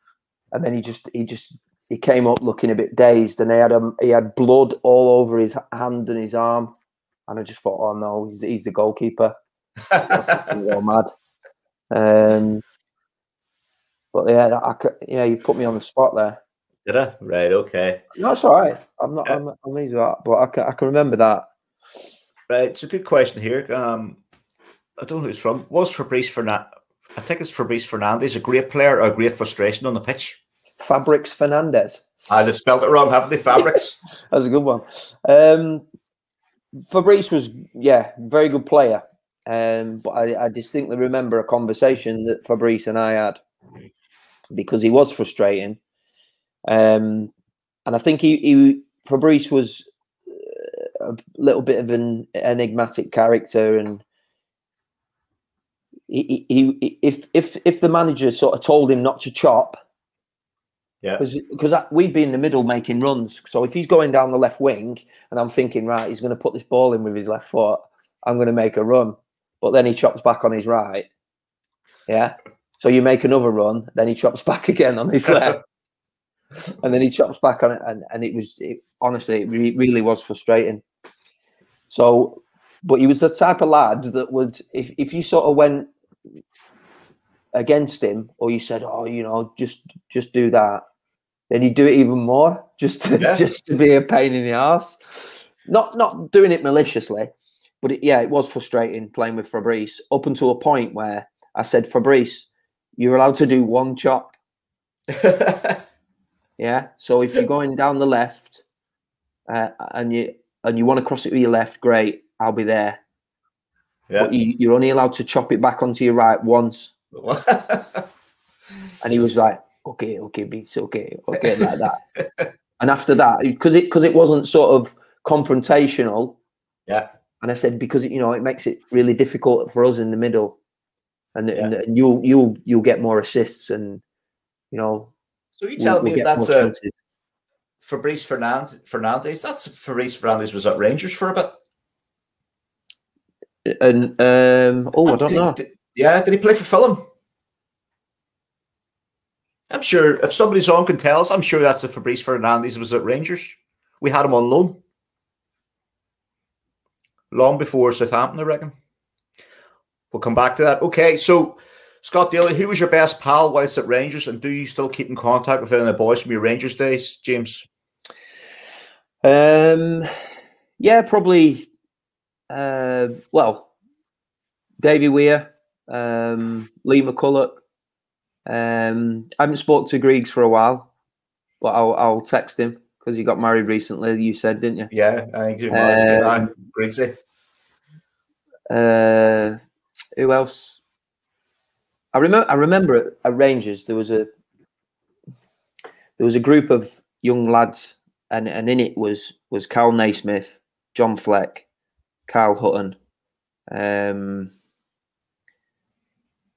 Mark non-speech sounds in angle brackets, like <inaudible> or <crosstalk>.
and then he just he just he came up looking a bit dazed, and he had um, he had blood all over his hand and his arm, and I just thought, oh no, he's he's the goalkeeper. <laughs> All mad. Um, but yeah, I, cou- yeah, you put me on the spot there. Did I? Right. Okay. No, it's all right. I'm not. Yeah. I'm, I'm easy with that, but I can, I can remember that. Right. It's a good question here. Um, I don't know who it's from. Was Fabrice Fernandes? I think it's Fabrice Fernandes, a great player or a great frustration on the pitch. Fabrics Fernandes. Ah, they spelled it wrong, haven't they? Fabrics. <laughs> That's a good one. Um, Fabrice was, yeah, very good player. Um, but I, I distinctly remember a conversation that Fabrice and I had because he was frustrating. Um, and I think he, he Fabrice was uh, a little bit of an enigmatic character, and he, he, if if if the manager sort of told him not to chop, Yeah. because because we'd be in the middle making runs. So if he's going down the left wing, and I'm thinking, right, he's going to put this ball in with his left foot, I'm going to make a run. But then he chops back on his right. Yeah. So you make another run, then he chops <laughs> back again on his left, <laughs> and then he chops back on it, and, and it was it, honestly, it re- really was frustrating. So, but he was the type of lad that would, if if you sort of went against him, or you said, oh, you know, just just do that, then he'd do it even more, <laughs> just to, Yeah. just to be a pain in the ass. Not not doing it maliciously, but it, yeah, it was frustrating playing with Fabrice up until a point where I said, Fabrice, you're allowed to do one chop. <laughs> Yeah. So if you're going down the left uh, and you and you want to cross it with your left, great, I'll be there. Yeah. But you, you're only allowed to chop it back onto your right once. <laughs> And he was like, okay, okay, beats, okay, okay, like that. <laughs> and after that, because it because it wasn't sort of confrontational, yeah. and I said because you know it makes it really difficult for us in the middle, and, and, and you'll you'll you'll get more assists, and you know So you we'll- tell we'll me that's a. Fabrice Fernandes. Fernandes. That's Fabrice Fernandes was at Rangers for a bit. And um, oh, I don't Did- know. did- yeah, did he play for Fulham? I'm sure if somebody's on can tell us, I'm sure that's the Fabrice Fernandes was at Rangers. We had him on loan. Long before Southampton, I reckon. We'll come back to that. Okay, so Scott Daly, who was your best pal whilst at Rangers, and do you still keep in contact with any of the boys from your Rangers days, James? Um, yeah, probably. Uh, well, Davy Weir, um, Lee McCulloch. Um, I haven't spoke to Griggs for a while, but I'll I'll text him because he got married recently. You said, didn't you? Yeah, I think you're Um, right. Griggsy. Uh, who else? I remember. I remember at, at Rangers there was a there was a group of young lads, and and in it was was Kal Naismith, John Fleck, Carl Hutton, um,